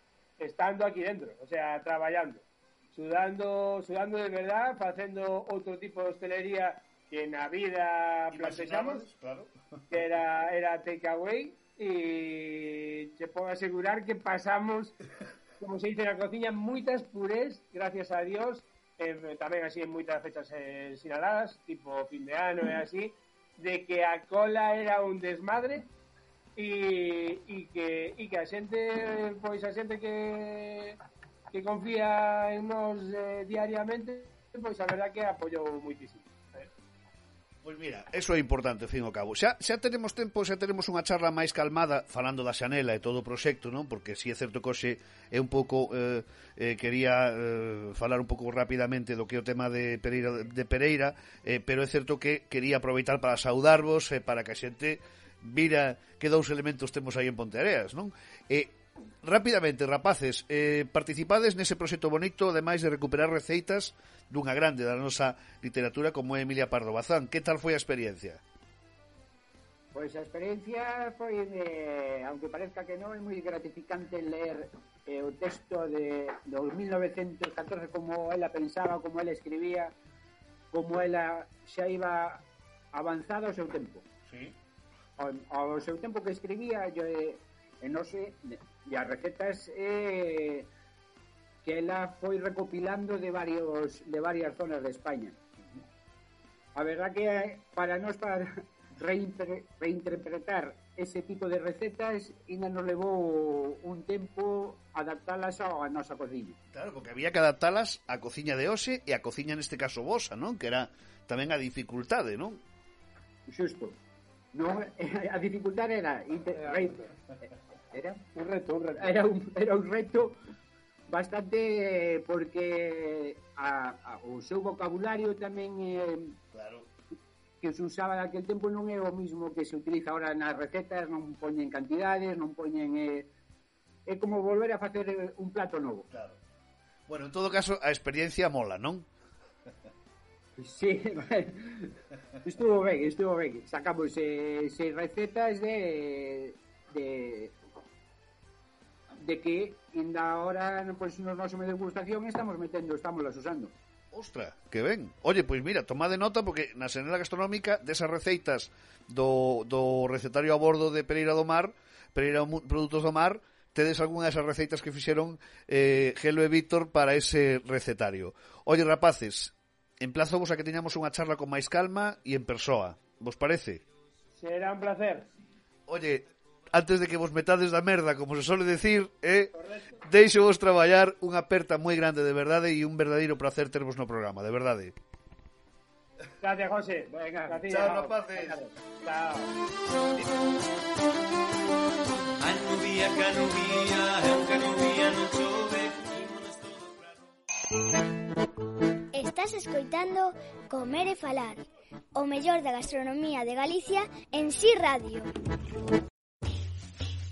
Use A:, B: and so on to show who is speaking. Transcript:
A: estando aquí dentro, o sea, traballando, sudando, sudando de verdad, facendo outro tipo de hostelería que na vida plantexamos,
B: claro.
A: que era, era takeaway y te puedo asegurar que pasamos, como se dice na cociña, moitas purés, gracias a Dios, eh, tamén así en moitas fechas eh, tipo fin de ano e así, de que a cola era un desmadre e que, a xente, pois a xente que, que confía en nos eh, diariamente, pois a verdad que apoyou moitísimo.
B: Pois mira, eso é importante, ao fin ao cabo. Xa, xa tenemos tempo, xa tenemos unha charla máis calmada falando da Xanela e todo o proxecto, non? Porque si é certo que hoxe é un pouco eh, eh, quería eh, falar un pouco rapidamente do que é o tema de Pereira de Pereira, eh, pero é certo que quería aproveitar para saudarvos e eh, para que a xente vira que dous elementos temos aí en Ponteareas, non? E Rápidamente, rapaces, eh, participades nese proxecto bonito, ademais de recuperar receitas dunha grande da nosa literatura como é Emilia Pardo Bazán. Que tal foi a experiencia?
C: Pois a experiencia foi, de, aunque parezca que non, é moi gratificante ler eh, o texto de 2914 como ela pensaba, como ela escribía, como ela xa iba avanzada ao seu tempo.
B: Sí.
C: Ao, ao seu tempo que escribía, yo, eh, Eh, e non se, e as recetas eh, que ela foi recopilando de varios de varias zonas de España. A verdad que eh, para nós para reinter, reinterpretar ese tipo de recetas ainda nos levou un tempo adaptalas ao a nosa cociña.
B: Claro, porque había que adaptalas á cociña de hoxe e á cociña neste caso vosa, non? Que era tamén a dificultade, non?
C: Xusto. Non, a dificultade era inter, eh, Era
A: un reto, un reto.
C: Era un, era un reto bastante eh, porque a, a, o seu vocabulario tamén eh,
B: claro.
C: que se usaba naquel tempo non é o mismo que se utiliza ahora nas recetas, non poñen cantidades, non poñen... Eh, é como volver a facer eh, un plato novo.
B: Claro. Bueno, en todo caso, a experiencia mola, non?
C: Sí, estuvo ben, estuvo ben. Sacamos eh, seis recetas de, de de que en da hora pues, nos noso degustación estamos metendo, estamos las usando.
B: Ostra, que ben. Oye, pois mira, tomade nota porque na senela gastronómica desas receitas do, do recetario a bordo de Pereira do Mar, Pereira Produtos do Mar, tedes algunha desas receitas que fixeron eh, Gelo e Víctor para ese recetario. Oye, rapaces, emplazo vos a que teñamos unha charla con máis calma e en persoa. Vos parece?
A: Será un placer.
B: Oye, antes de que vos metades da merda, como se sole decir, eh, deixo vos traballar unha aperta moi grande de verdade e un verdadeiro placer tervos no programa, de verdade.
A: Gracias, José.
C: Venga,
A: gracias.
B: Chao, rapaces.
A: Chao.
D: Anubia, canubia, canubia, non chove,
E: Estás escoitando Comer e Falar, o mellor da gastronomía de Galicia en Sí Radio.